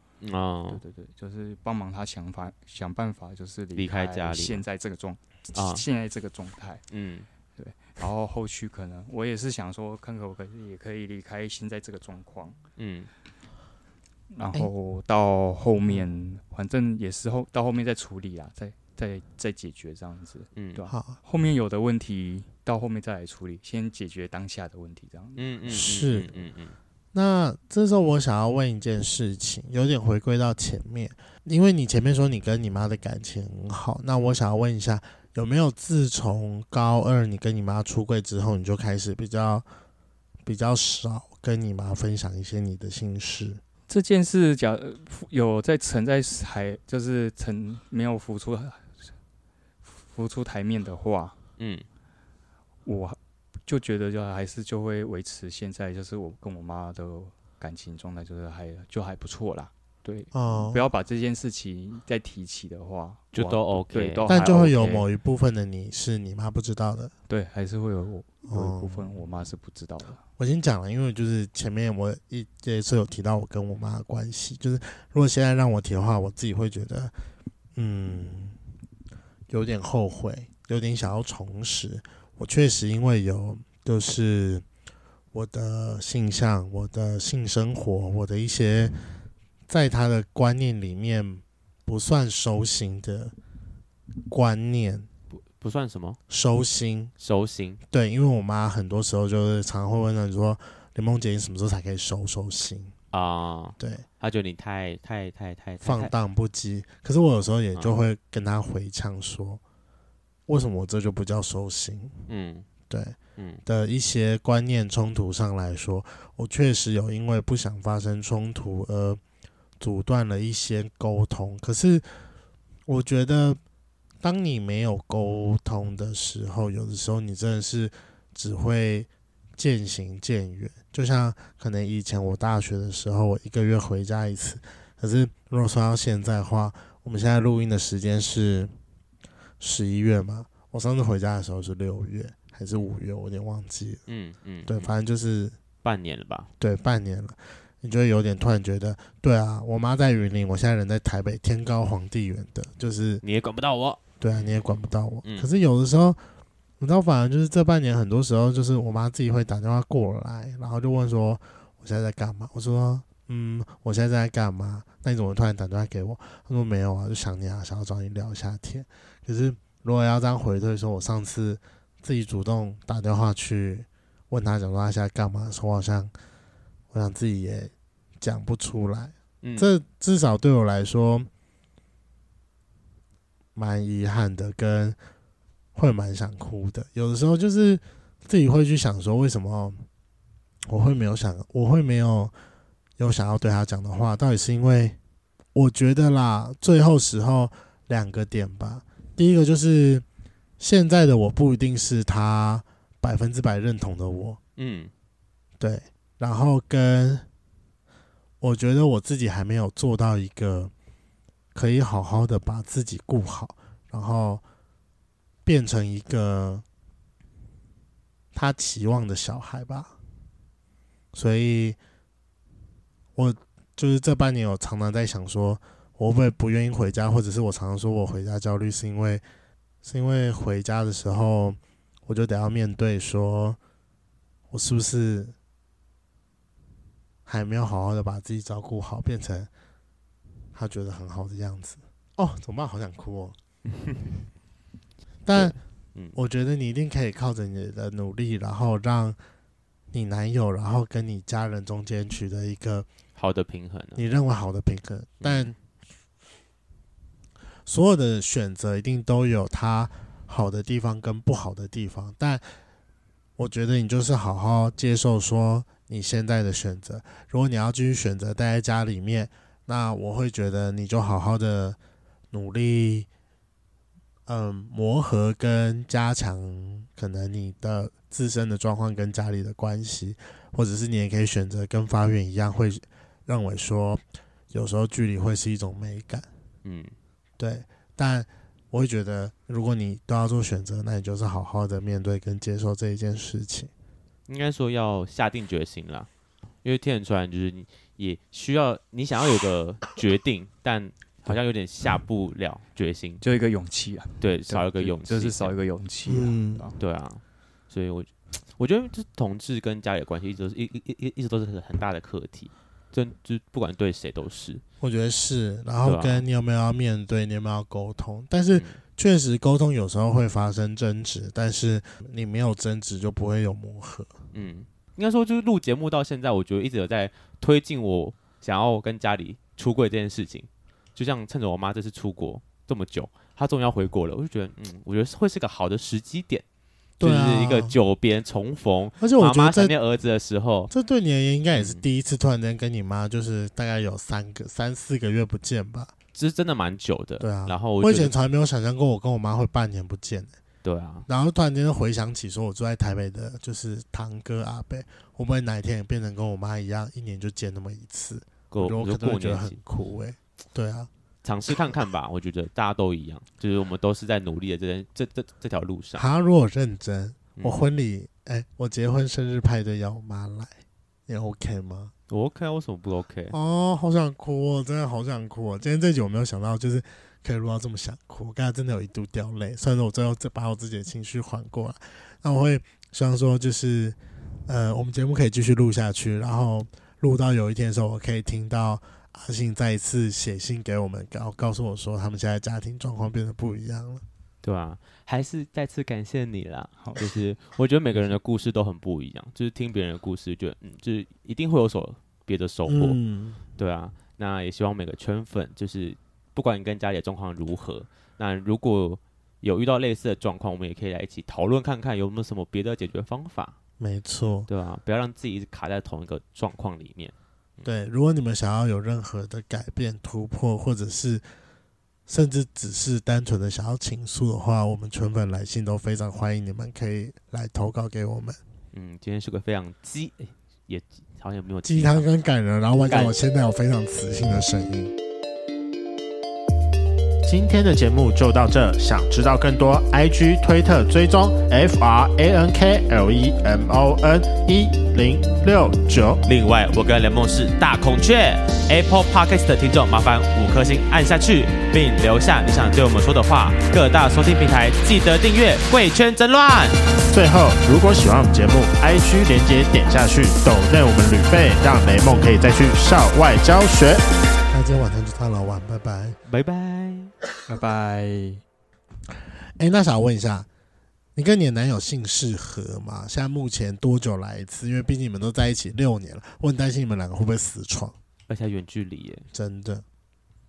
嗯哦对对对，就是帮忙他想法想办法，就是离开家里现在这个状啊现在这个状态，嗯，然后后续可能我也是想说，看可不可以也可以离开现在这个状况，嗯，哎然后到后面反正也是后到后面再处理啊，再再再解决这样子，嗯，对啊好，后面有的问题到后面再来处理，先解决当下的问题这样子。嗯嗯，嗯是嗯嗯那这时候我想要问一件事情，有点回归到前面，因为你前面说你跟你妈的感情很好，那我想要问一下，有没有自从高二你跟你妈出柜之后，你就开始比较比较少跟你妈分享一些你的心事？这件事假呃浮有在沉在海，就是沉没有浮出浮出台面的话，嗯我就觉得就还是就会维持现在就是我跟我妈的感情状态，就是还就还不错啦。对，哦不，要把这件事情再提起的话，就我都 OK 对，都但还就会有 OK 某一部分的你是你妈不知道的。对，还是会有我有一部哦分我妈是不知道的。我先讲了，因为就是前面我一也是有提到我跟我妈的关系，就是如果现在让我提的话，我自己会觉得，嗯，有点后悔，有点想要重拾。我确实因为有就是我的性向、我的性生活、我的一些在他的观念里面不算收心的观念，不算什么收心收心，对，因为我妈很多时候就是常常会问你说：“林梦姐，你什么时候才可以收收心啊？”，对，他觉得你太太太太太放太荡不羁。可是我有时候也就会跟她回呛说：“为什么我这就不叫收心嗯？”对嗯的一些观念冲突上来说，我确实有因为不想发生冲突而阻断了一些沟通。可是我觉得，当你没有沟通的时候，有的时候你真的是只会渐行渐远。就像可能以前我大学的时候，我一个月回家一次。可是如果说到现在的话，我们现在录音的时间是十一月嘛？我上次回家的时候是六月还是五月，我有点忘记了。嗯嗯，对，嗯反正就是半年了吧？对半年了，你就会有点突然觉得，对啊，我妈在云林，我现在人在台北，天高皇帝远的，就是你也管不到我。对啊，你也管不到我。嗯可是有的时候，你知道，反而就是这半年，很多时候就是我妈自己会打电话过来，然后就问说我现在在干嘛？我说嗯，我现在在干嘛？那你怎么突然打电话给我？她说没有啊，就想你啊，想要找你聊一下天。可是如果要这样回退说，我上次自己主动打电话去问她讲说她现在干嘛的时候，我好像我想自己也讲不出来。嗯，这至少对我来说蛮遗憾的，跟会蛮想哭的。有的时候就是自己会去想说，为什么我会没有想，我会没有有想要对他讲的话，到底是因为我觉得啦，最后时候两个点吧。第一个就是现在的我不一定是他百分之百认同的我，嗯对，然后跟我觉得我自己还没有做到一个可以好好的把自己顾好，然后变成一个他期望的小孩吧。所以，我就是这半年有常常在想说，我会不会不愿意回家，或者是我常常说我回家焦虑，是因为是因为回家的时候，我就得要面对说，我是不是还没有好好的把自己照顾好，变成他觉得很好的样子。哦，怎么办？好想哭哦。但嗯我觉得你一定可以靠着你的努力，然后让你男友，然后跟你家人中间取得一个好的平衡、啊。你认为好的平衡。但所有的选择一定都有它好的地方跟不好的地方，但我觉得你就是好好接受说你现在的选择。如果你要继续选择待在家里面，那我会觉得你就好好的努力，嗯，磨合跟加强可能你的自身的状况跟家里的关系，或者是你也可以选择跟发源一样，会认为说有时候距离会是一种美感。嗯，对，但我会觉得，如果你都要做选择，那你就是好好的面对跟接受这一件事情。应该说要下定决心啦，因为天人传人就是你也需要你想要有个决定，但好像有点下不了决心，就一个勇气啊，对，少一个就勇气，就是少一个勇气啊。嗯对，啊对啊，所以我我觉得这同志跟家里的关系一直都是一一一一一直都是很很大的课题，就就不管对谁都是，我觉得是。对然后啊跟你有没有要面对，你有没有要沟通？但是嗯确实沟通有时候会发生争执，但是你没有争执就不会有磨合。嗯，应该说就是录节目到现在，我觉得一直有在推进我想要跟家里出柜这件事情。就像趁着我妈这次出国这么久，她终于要回国了，我就觉得，嗯，我觉得会是个好的时机点，对啊就是一个久别重逢，而且我妈觉妈得想这念儿子的时候，这对你而言应该也是嗯第一次突然间跟你妈，就是大概有三个三四个月不见吧。其实真的蛮久的。对啊然后我我以觉前得，从来没有想象过我跟我妈会半年不见。对啊，然后突然间就回想起，说我住在台北的，就是堂哥阿伯，会不会哪一天也变成跟我妈一样，一年就见那么一次？过我觉得我哦就过可能会觉得年很期苦哎、对啊，尝试看看吧，我觉得大家都一样，就是我们都是在努力的这件这这这条路上。他如果认真，嗯我婚礼，哎、我结婚生日派对要我妈来，你 OK 吗？我 OK 啊，为什么不 OK？哦，好想哭哦，真的好想哭哦！今天这集我没有想到，就是可以录到这么想哭，我刚才真的有一度掉泪。虽然说我最后再把我自己的情绪缓过来，那我会希望说，就是呃，我们节目可以继续录下去，然后录到有一天的时候，我可以听到阿信再一次写信给我们，然后告诉我说，他们现在家庭状况变得不一样了。对啊，还是再次感谢你啦。好就是我觉得每个人的故事都很不一样，就是听别人的故事，觉得嗯，就是一定会有所别的收获。嗯，对啊，那也希望每个圈粉，就是不管你跟家里的状况如何，那如果有遇到类似的状况，我们也可以来一起讨论看看有没有什么别的解决方法，没错。对啊，不要让自己一直卡在同一个状况里面。对，如果你们想要有任何的改变、突破，或者是甚至只是单纯的想要倾诉的话，我们全粉来信都非常欢迎，你们可以来投稿给我们。嗯，今天是个非常鸡，诶也好像也没有鸡汤跟感人，然后外加我现在有非常磁性的声音。今天的节目就到这，想知道更多，IG、推特追踪 F R A N K L E M O N 一零六九。另外，我跟雷梦是大孔雀 Apple Podcast 的听众，麻烦五颗星按下去，并留下你想对我们说的话。各大收听平台记得订阅《贵圈争乱》。最后，如果喜欢我们节目，IG 连接点下去，抖内我们旅费，让雷梦可以再去校外教学。那今天晚上就到了，晚安，拜拜。拜拜。拜拜。哎、那想问一下，你跟你的男友姓氏合吗？现在目前多久来一次？因为毕竟你们都在一起六年了，我很担心你们两个会不会死闯，而且还远距离耶，真的。